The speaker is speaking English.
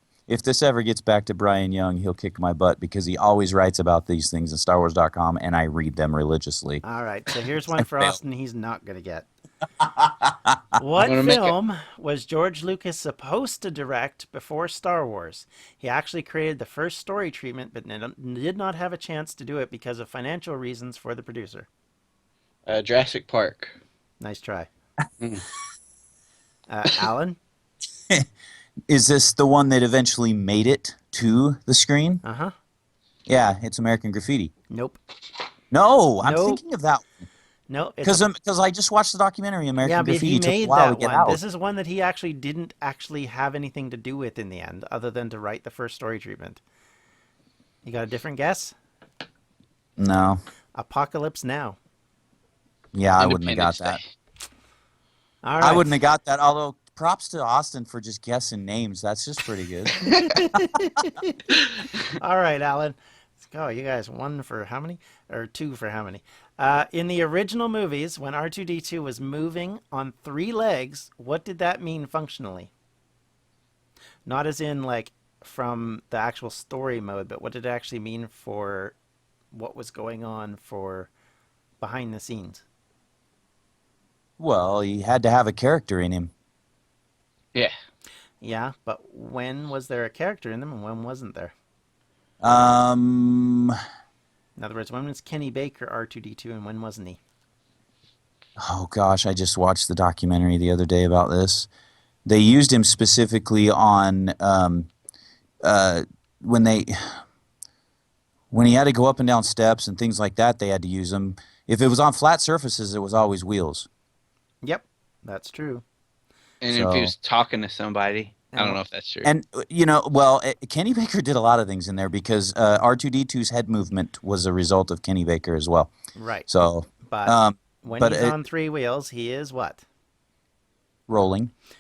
If this ever gets back to Brian Young, he'll kick my butt because he always writes about these things in StarWars.com, and I read them religiously. All right, so here's one for failed. Austin he's not going to get. What gonna make it. film was George Lucas supposed to direct before Star Wars? He actually created the first story treatment, but n- did not have a chance to do it because of financial reasons for the producer. uh, Jurassic Park. Nice try. Mm. Uh, Alan? Is this the one that eventually made it to the screen? Uh huh. Yeah, it's American Graffiti. Nope. No, I'm Nope. thinking of that No, it's because because I just watched the documentary American yeah, but Graffiti. he It took a made while that to get one. out. This is one that he actually didn't actually have anything to do with in the end, other than to write the first story treatment. You got a different guess? no, Apocalypse Now. yeah, I wouldn't have got Independence that. Day. All I right. wouldn't have got that. Although props to Austin for just guessing names. That's just pretty good. All right, Alan. Let's go. You guys, one for how many? Or two for how many? Uh, in the original movies, when R2D2 was moving on three legs, what did that mean functionally? Not as in, like, from the actual story mode, but what did it actually mean for what was going on for behind the scenes? well, he had to have a character in him. Yeah. Yeah, but when was there a character in them and when wasn't there? Um, In other words, when was Kenny Baker R2D2 and when wasn't he? oh gosh, I just watched the documentary the other day about this. They used him specifically on um, uh, when they when he had to go up and down steps and things like that. They had to use him. If it was on flat surfaces, it was always wheels. Yep, that's true. And So- if he was talking to somebody, I Yeah. don't know if that's true. And uh, you know, well, uh, Kenny Baker did a lot of things in there because uh, R2D2's head movement was a result of Kenny Baker as well. Right. So But um, when but he's it- on three wheels, he is what? rolling.